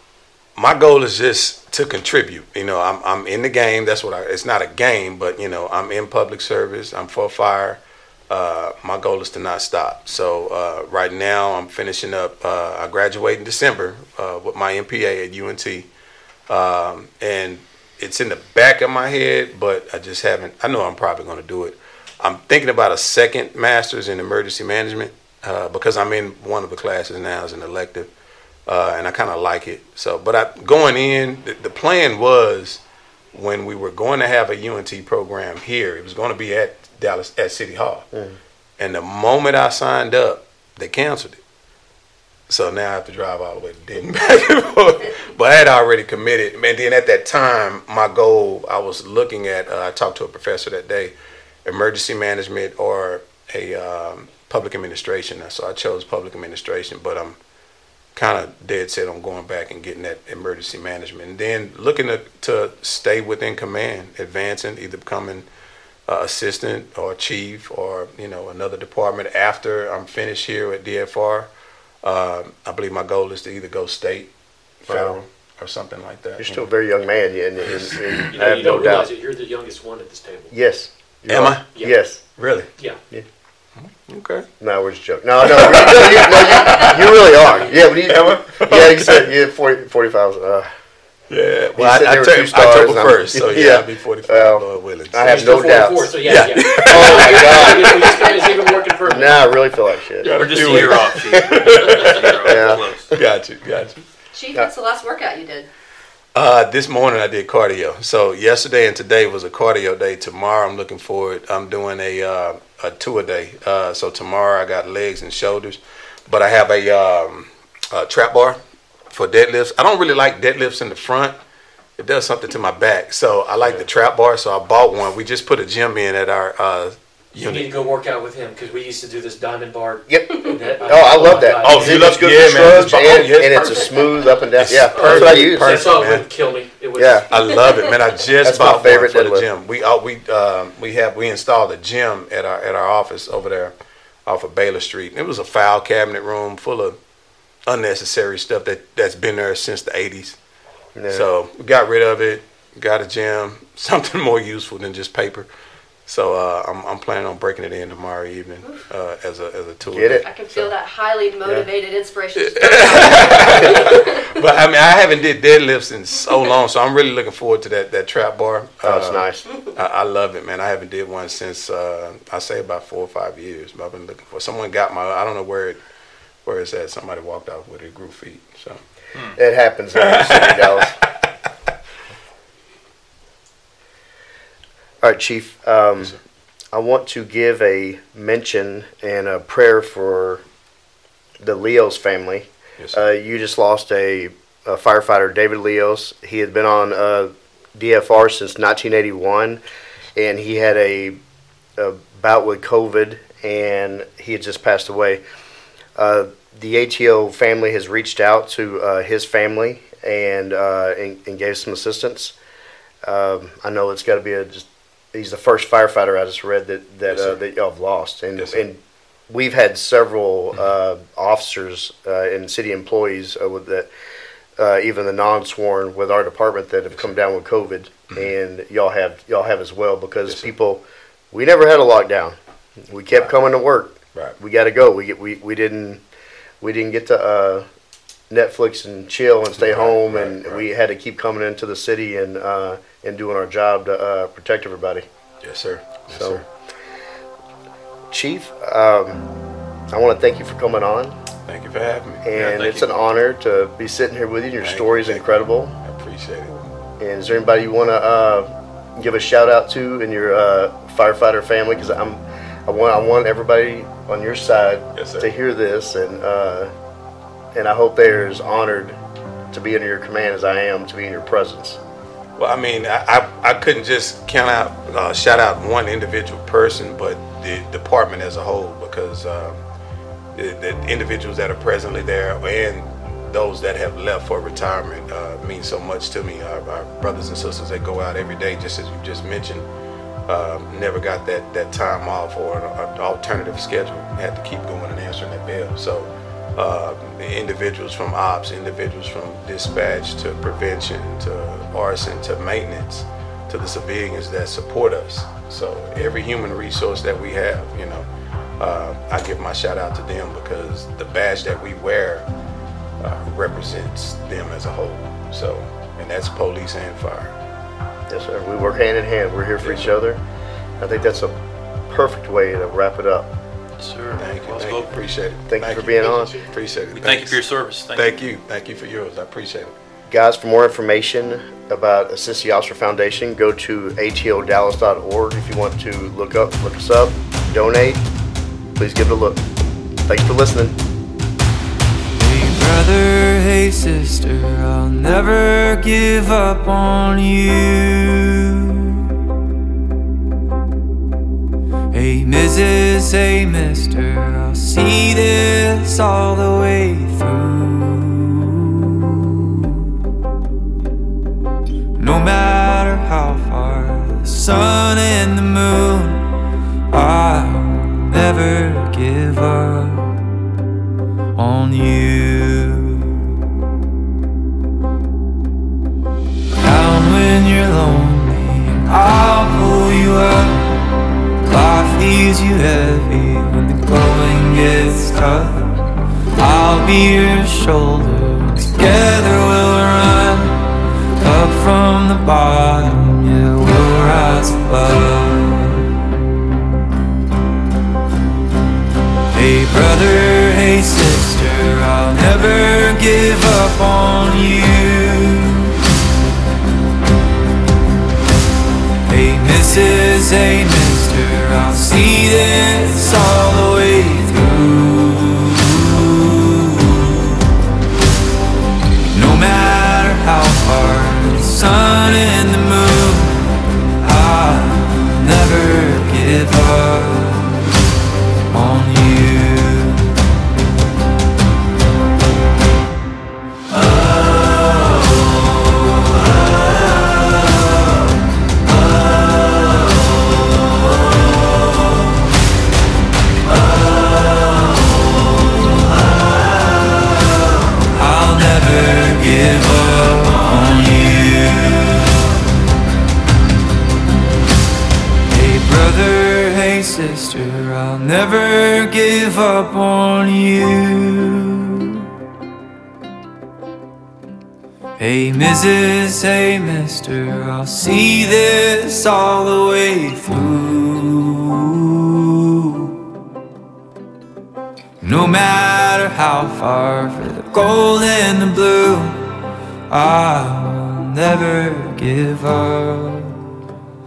my goal is just to contribute. You know, I'm I'm in the game. That's what I. It's not a game, but you know, I'm in public service. I'm for fire. Uh, my goal is to not stop. So uh, right now, I'm finishing up. Uh, I graduate in December uh, with my MPA at UNT, um, and it's in the back of my head, but I just haven't. I know I'm probably going to do it. I'm thinking about a second master's in emergency management uh, because I'm in one of the classes now as an elective. uh, and I kind of like it. So, but I, going in, the, the plan was when we were going to have a UNT program here, it was going to be at Dallas at City Hall. And the moment I signed up, they canceled it. So now I have to drive all the way to Denton back and forth. But I had already committed. And then at that time, my goal, I was looking at, uh, I talked to a professor that day, emergency management or a um, public administration. So I chose public administration, but I'm kind of dead set on going back and getting that emergency management. And then looking to, to stay within command, advancing, either becoming uh, assistant or chief or, you know, another department after I'm finished here at DFR. Um, I believe my goal is to either go state, federal, or something like that. You're still a very young man, yeah, and, and, and You I know, have you no don't realize doubt. it. You're the youngest one at this table. Yes. You Am are. I? Yeah. Yes. Really? Yeah. Okay. No, we're just joking. No, no, really, no, you, no you, you really are. Yeah, when you, yeah, you said you had 40, 45. Uh, Yeah. Well, I, said I, there took October first, so yeah, yeah. I'll be 45, Well, Lord willing. I have no still doubts. 44, so yeah, Yeah. yeah. oh my God! It's even more confirmed. Now I really feel like shit. We're just a year off, Chief. Just a year off. Yeah. Close. Got you, got you. Chief, what's the last workout you did? Uh, this morning I did cardio. So yesterday and today was a cardio day. Tomorrow I'm looking forward. I'm doing a uh, a two a day. Uh, so tomorrow I got legs and shoulders, but I have a, um, a trap bar for deadlifts. I don't really like deadlifts in the front. It does something to my back. So I like the trap bar. So I bought one. We just put a gym in at our uh, You need to go work out with him because we used to do this diamond bar. Yep. That, Oh, I love that. Oh, he you love- good yeah, for man, shrugs, it's- oh, and, yeah, it's and it's a smooth up and down. It's Yeah, that's what I perfect, use. That perfect. song man. wouldn't kill me. It was, Yeah. I love it, man. I just That's my bought favorite one for the gym. We uh, we um, we have we installed a gym at our at our office over there off of Baylor Street. It was a file cabinet room full of unnecessary stuff that that's been there since the '80s. Yeah. So we got rid of it. Got a gym, something more useful than just paper. So uh, I'm I'm planning on breaking it in tomorrow evening uh, as a as a tool. Get it? I can feel that highly motivated inspiration. But I mean, I haven't did deadlifts in so long, so I'm really looking forward to that that trap bar. Oh, it's Uh, nice. I, I love it, man. I haven't did one since uh, I say about four or five years. But I've been looking for. Someone got my. I don't know where it where it's at. Somebody walked off with it, grew feet. So It happens in the city, Dallas. All right, Chief. Um, Yes. I want to give a mention and a prayer for the Leos family. yes. Uh, you just lost a, a firefighter, David Leos. He had been on uh, DFR since 1981, and he had a, a bout with COVID, and he had just passed away. Uh, the ATO family has reached out to uh, his family and, uh, and and gave some assistance. Um, I know it's got to be a just. He's the first firefighter I just read that that Yes, uh, that y'all have lost, and Yes, and we've had several uh, officers uh, and city employees uh, with that, uh, even the non-sworn with our department that have come down with COVID, and y'all have y'all have as well because Yes, people, we never had a lockdown. We kept coming to work. Right. We got to go. We get we, we didn't we didn't get to uh, Netflix and chill and stay Right, home, right, and right. we had to keep coming into the city and uh, and doing our job to uh, protect everybody. yes, sir. Yes, So, sir. Chief, um, I want to thank you for coming on, Thank you for having me. and thank it's you. an honor to be sitting here with you. Your Thank story is you. incredible. I appreciate it. And is there anybody you want to uh, give a shout out to in your uh, firefighter family? Because I'm, I want, I want everybody on your side Yes, to hear this, and uh, and I hope they're as honored to be under your command as I am to be in your presence. Well, I mean, I, I, I couldn't just count out, uh, shout out one individual person, but the department as a whole, because uh, the, the individuals that are presently there and those that have left for retirement uh, mean so much to me. Our, our brothers and sisters that go out every day, just as you just mentioned, um, never got that, that time off or an, an alternative schedule. Had to keep going and answering that bell. So uh, the individuals from ops, individuals from dispatch to prevention to arson to maintenance to the civilians that support us. So every human resource that we have, you know, uh, I give my shout out to them because the badge that we wear uh, represents them as a whole. So, and that's police and fire. Yes, sir. We work hand in hand. We're here for each other. I think that's a perfect way to wrap it up. Yes, sir. Thank you. Well Thank you. Appreciate it. Thank you for being Thank on. you, Appreciate it. We thank you for your service. Thank, Thank you. Thank you for yours. I appreciate it. Guys, for more information about Assist the Officer Foundation, go to atodallas.org. If you want to look up, look us up, donate, please give it a look. Thanks for listening. Hey brother, hey sister, I'll never give up on you. Hey Mrs., hey mister, I'll see this all the way through. No matter how far the sun and the moon, I'll never give up on you. Down when you're lonely, I'll pull you up. Life leaves you heavy when the going gets tough. I'll be your shoulder. Together we'll run up from the bottom. Yeah, we'll rise above. Hey brother, hey sister, I'll never give up on you. Hey Mrs., hey see on you. Hey Mrs., hey mister, I'll see this all the way through. No matter how far for the gold and the blue, I'll never give up